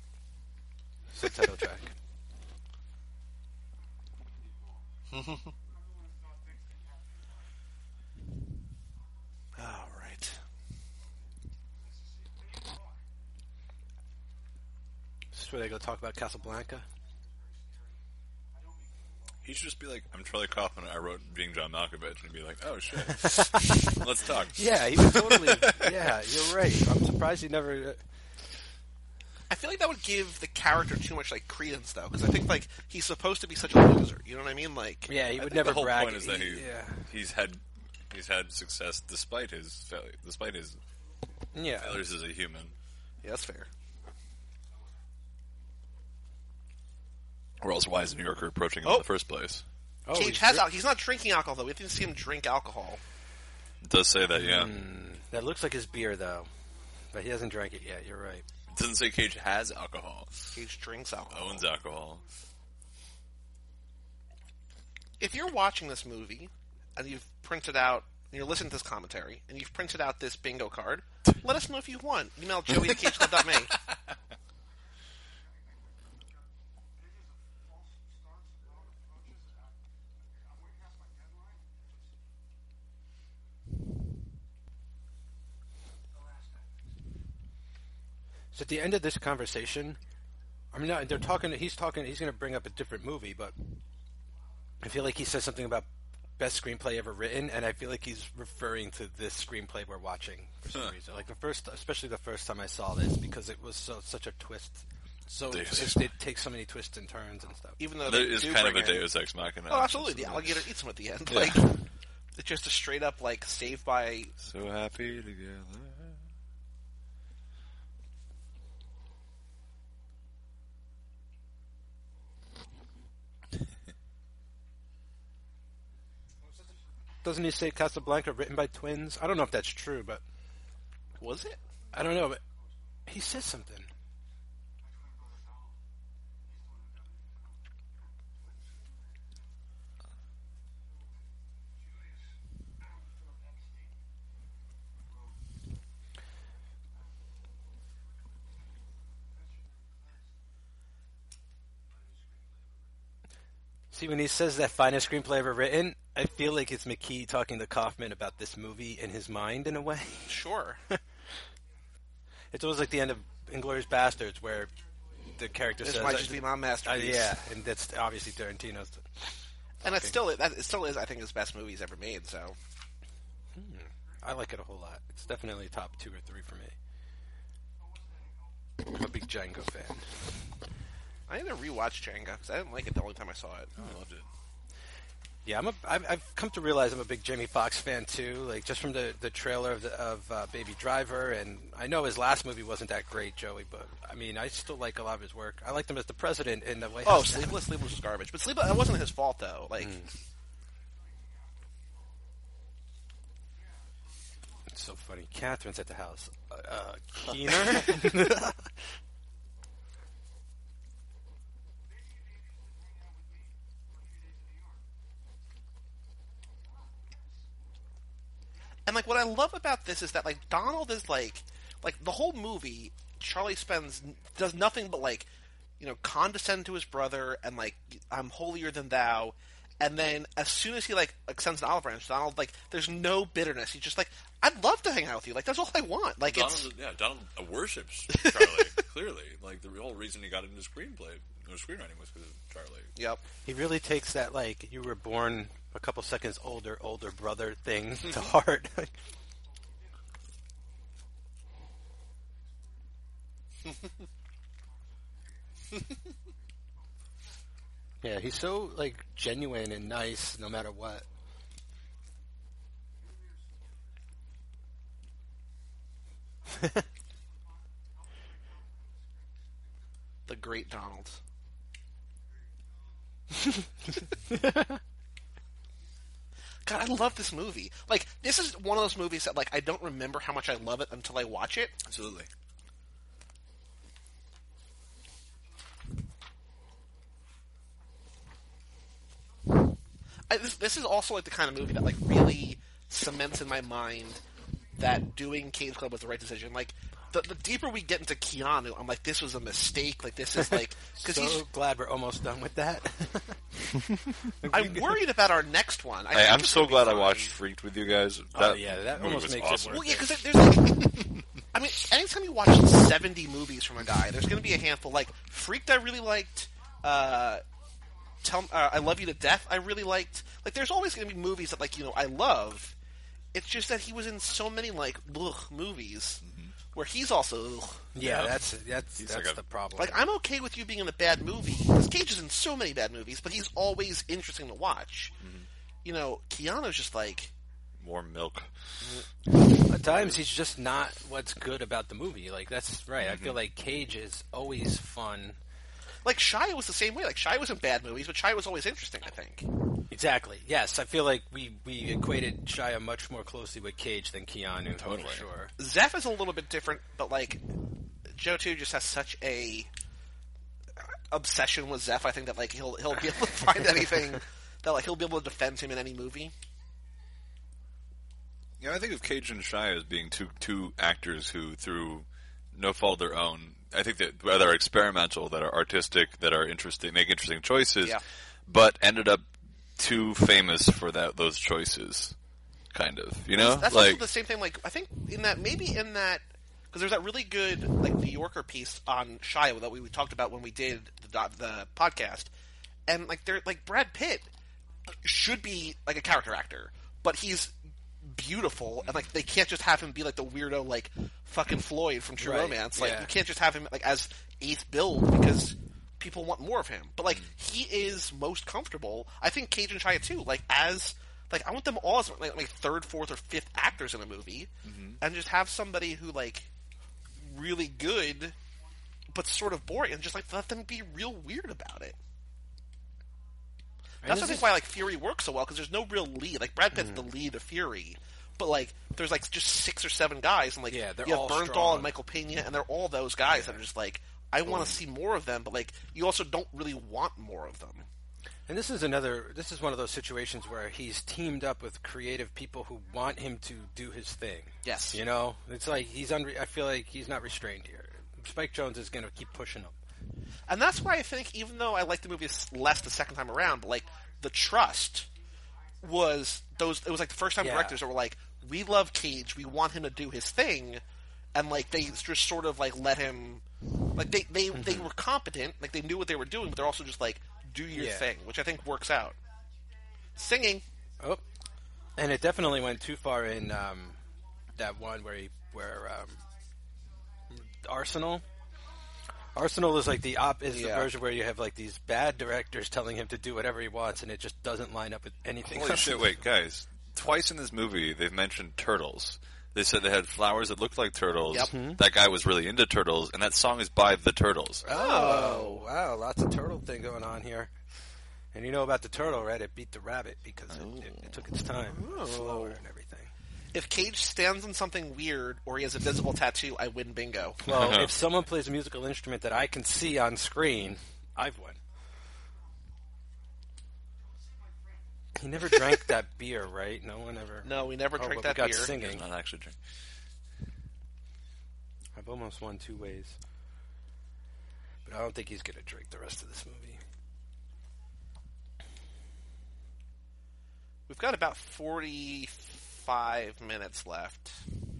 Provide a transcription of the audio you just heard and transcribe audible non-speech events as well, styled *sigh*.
subtitle track. All right. This is where they go talk about Casablanca. He should just be like, I'm Charlie Kaufman. I wrote Being John Malkovich, and be like, oh shit, let's talk. Yeah, he was totally. yeah, you're right. I'm surprised he never. Uh, I feel like that would give the character too much like credence though, because I think like he's supposed to be such a loser. You know what I mean? Like, yeah, he I would think never the whole brag. point is that he, yeah, he's had he's had success despite his failure, despite his yeah. failures as a human. yeah, that's fair. Or else, why is a New Yorker approaching him Oh. in the first place? Oh, Cage he's has dri- al- he's not drinking alcohol though. We haven't seen him drink alcohol. It does say that, yeah. that looks like his beer though, but he hasn't drank it yet. You're right. It doesn't say Cage has alcohol. Cage drinks alcohol. Owns alcohol. If you're watching this movie and you've printed out, and you're listening to this commentary, and you've printed out this bingo card, let us know if you won. Email Joey *laughs* at CageClub.me. So at the end of this conversation, I mean, no, they're talking. He's talking. He's going to bring up a different movie, but I feel like he says something about best screenplay ever written, and I feel like he's referring to this screenplay we're watching for some Huh. reason. Like the first, especially the first time I saw this, because it was so such a twist. So it, Deus Ex it takes so many twists and turns and stuff. Even though There they is do kind of bring a in- Deus Ex Machina. Oh, absolutely. The Yeah. alligator eats him at the end. Yeah. Like it's just a straight up like saved by So happy together. Doesn't he say Casablanca written by twins? I don't know if that's true, but was it? I don't know. But he says something. See, when he says that finest screenplay ever written, I feel like it's McKee talking to Kaufman about this movie in his mind in a way. *laughs* Sure. It's always like the end of Inglorious Bastards where the character This says, might just uh, be my uh, masterpiece. "Yeah," and that's obviously Tarantino's. and that's still that it still is I think his best movie he's ever made. So I like it a whole lot. It's definitely top two or three for me. I'm a big Django fan. I need to rewatch Django because I didn't like it the only time I saw it. I loved it. Yeah, I'm a. I've, I've come to realize I'm a big Jamie Foxx fan too. Like just from the the trailer of, the, of uh, Baby Driver, and I know his last movie wasn't that great, Joey. But I mean, I still like a lot of his work. I liked him as the president in the White Oh, House. Sleepless, Sleepless was garbage, but Sleepless that wasn't his fault though. Like Mm. It's so funny. Catherine's at the house. Uh, *laughs* Keener. And like what I love about this is that like Donald is like like the whole movie Charlie spends does nothing but like you know condescend to his brother and like I'm holier than thou and then as soon as he like extends an olive branch Donald like there's no bitterness he's just like I'd love to hang out with you like that's all I want like it's Donald, yeah, Donald worships *laughs* Charlie, clearly. Like, the whole reason he got into screenplay or screenwriting was because of Charlie. yep He really takes that like you were born a couple seconds older, older brother thing *laughs* to heart. yeah, he's so like genuine and nice no matter what. the great Donald God, I love this movie. Like, this is one of those movies that, like, I don't remember how much I love it until I watch it. Absolutely. I, this, this is also like the kind of movie that like really cements in my mind that doing Kane's Club was the right decision. Like the, the deeper we get into Keanu, I'm like, this was a mistake. Like this is like because so *laughs* he's. glad we're almost done with that. *laughs* I'm worried about our next one. I Hey, think I'm it's so gonna be glad I fine. watched Freaked with you guys. Oh, yeah, that movie almost was makes it awesome. worth Well, yeah, because there's. I mean, anytime you watch 70 movies from a guy, there's going to be a handful. Like, Freaked, I really liked. Uh, Tell, uh, I Love You to Death, I really liked. Like, there's always going to be movies that, like, you know, I love. It's just that he was in so many, like, ugh, movies where he's also. ugh. yeah, Yeah. that's that's He's that's like a- the problem. Like, I'm okay with you being in a bad movie. Because Cage is in so many bad movies, but he's always interesting to watch. You know, Keanu's just like. More milk. At times, he's just not what's good about the movie. Like that's right. I Mm-hmm. feel like Cage is always fun. Like, Shia was the same way. Like, Shia was in bad movies, but Shia was always interesting, I think. Exactly. Yes, I feel like we we equated Shia much more closely with Cage than Keanu. Totally. For sure. Zeph is a little bit different, but like Joe too just has such a obsession with Zeph. I think that like he'll he'll be able to find anything that like he'll be able to defend him in any movie. Yeah, I think of Cage and Shia as being two two actors who, through no fault of their own, I think that that are experimental, that are artistic, that are interesting, make interesting choices, Yeah. but ended up too famous for that those choices, kind of. You know, That's like also the same thing. Like I think in that maybe in that because there's that really good like New Yorker piece on Shia that we, we talked about when we did the do- the podcast, and like they're like Brad Pitt should be like a character actor, but he's beautiful and like they can't just have him be like the weirdo like fucking Floyd from True Right, Romance. Like yeah. you can't just have him like as eighth build because people want more of him. But like he is most comfortable. I think Cage and Shia too. Like as like I want them all as like, like third, fourth, or fifth actors in a movie, Mm-hmm. and just have somebody who like really good, but sort of boring, and just like let them be real weird about it. That's this I think is- Mm-hmm. why like Fury works so well because there's no real lead. Like Brad Pitt's the lead of Fury, but like there's like just six or seven guys, and like Yeah, they're you all have Bernthal strong. and Michael Pena, and they're all those guys that are just like I want to see more of them, but like you also don't really want more of them. And this is another. This is one of those situations where he's teamed up with creative people who want him to do his thing. Yes. You know, it's like he's unre- I feel like he's not restrained here. Spike Jones is going to keep pushing him. And that's why I think, even though I liked the movie s- less the second time around, but like the trust was those. It was like the first time Yeah. directors that were like, "We love Cage. We want him to do his thing," and like they just sort of like let him. Like they they Mm-hmm. they were competent. Like they knew what they were doing, but they're also just like, "Do your Yeah. thing," which I think works out. Singing. Oh, and it definitely went too far in um, that one where he where um, Arsenal. Arsenal is like the op is the Yeah. version where you have like these bad directors telling him to do whatever he wants, and it just doesn't line up with anything. Holy else. *laughs* shit, wait, guys. Twice in this movie, they've mentioned turtles. They said they had flowers that looked like turtles. Yep. That guy was really into turtles, and that song is by the turtles. Oh, wow, lots of turtle thing going on here. And you know about the turtle, right? It beat the rabbit because it, it, it took its time, slower and everything. If Cage stands on something weird or he has a visible tattoo, I win bingo. *laughs* Well, if someone plays a musical instrument that I can see on screen, I've won. He never *laughs* drank that beer, right? No one ever. No, we never Oh, drank but we that got beer. It's singing. not actually true. I've almost won two ways, but I don't think he's gonna drink the rest of this movie. *laughs* We've got about 45 minutes left.